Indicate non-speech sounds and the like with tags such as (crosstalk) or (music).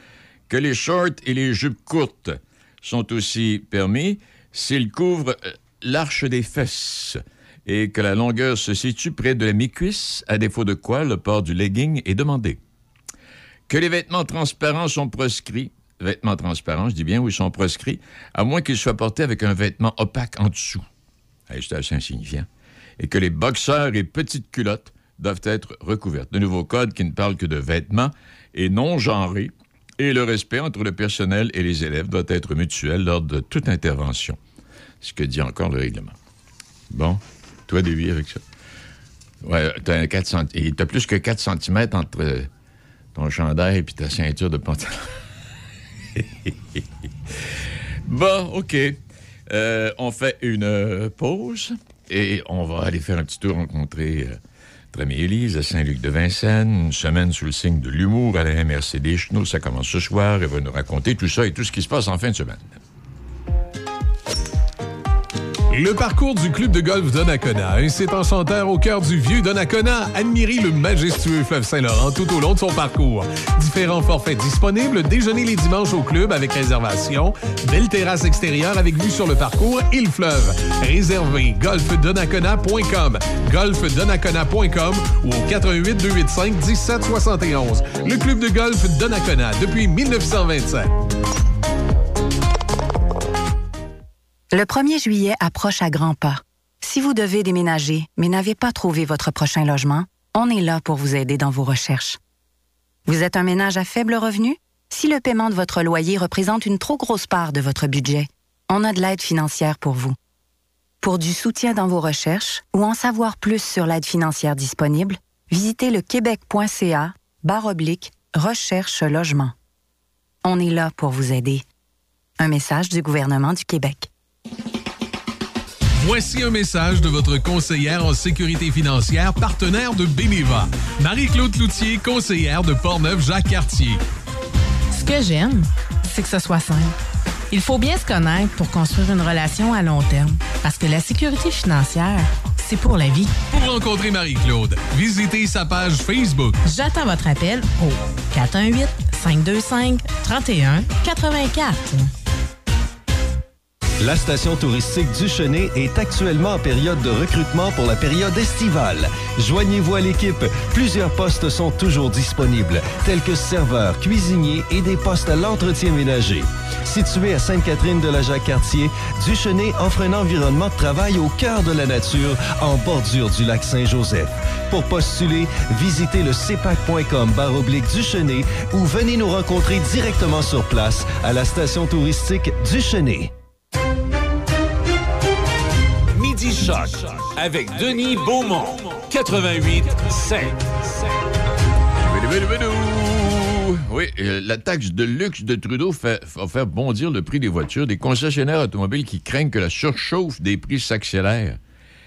que les shorts et les jupes courtes sont aussi permis s'ils couvrent euh, l'arche des fesses et que la longueur se situe près de la mi-cuisse, à défaut de quoi le port du legging est demandé. Que les vêtements transparents sont proscrits, vêtements transparents, je dis bien, oui, sont proscrits, à moins qu'ils soient portés avec un vêtement opaque en dessous. C'est assez insignifiant. Et que les boxeurs et petites culottes doivent être recouvertes. De nouveaux codes qui ne parlent que de vêtements et non genrés. Et le respect entre le personnel et les élèves doit être mutuel lors de toute intervention. Ce que dit encore le règlement. Bon, toi, David, avec ça. Ouais, t'as, 4 t'as plus que 4 cm entre ton chandail et ta ceinture de pantalon. (laughs) bon, OK. Euh, on fait une euh, pause et on va aller faire un petit tour rencontrer euh, amie Élise à Saint-Luc de Vincennes. Une semaine sous le signe de l'humour à la MRC des Ça commence ce soir. Elle va nous raconter tout ça et tout ce qui se passe en fin de semaine. Le parcours du club de golf Donnacona, un site enchanteur au cœur du vieux Donnacona. Admirez le majestueux fleuve Saint-Laurent tout au long de son parcours. Différents forfaits disponibles, déjeuner les dimanches au club avec réservation, belle terrasse extérieure avec vue sur le parcours et le fleuve. Réservez golfdonnacona.com, golfdonnacona.com ou au 88 285 1771. Le club de golf Donnacona depuis 1927. Le 1er juillet approche à grands pas. Si vous devez déménager, mais n'avez pas trouvé votre prochain logement, on est là pour vous aider dans vos recherches. Vous êtes un ménage à faible revenu? Si le paiement de votre loyer représente une trop grosse part de votre budget, on a de l'aide financière pour vous. Pour du soutien dans vos recherches ou en savoir plus sur l'aide financière disponible, visitez le québec.ca barre oblique recherche logement. On est là pour vous aider. Un message du gouvernement du Québec. Voici un message de votre conseillère en sécurité financière, partenaire de Beneva. Marie-Claude Cloutier, conseillère de Portneuf-Jacques-Cartier. Ce que j'aime, c'est que ce soit simple. Il faut bien se connaître pour construire une relation à long terme. Parce que la sécurité financière, c'est pour la vie. Pour rencontrer Marie-Claude, visitez sa page Facebook. J'attends votre appel au 418 525 31 84. La station touristique du est actuellement en période de recrutement pour la période estivale. Joignez-vous à l'équipe. Plusieurs postes sont toujours disponibles, tels que serveurs, cuisiniers et des postes à l'entretien ménager. Situé à Sainte-Catherine de la Jacques-Cartier, Duchenet offre un environnement de travail au cœur de la nature, en bordure du lac Saint-Joseph. Pour postuler, visitez le cepac.com baroblique Duchenet ou venez nous rencontrer directement sur place à la station touristique Duchenet. Avec Denis Beaumont, 88 5. Oui, euh, la taxe de luxe de Trudeau va faire bondir le prix des voitures des concessionnaires automobiles qui craignent que la surchauffe des prix s'accélère.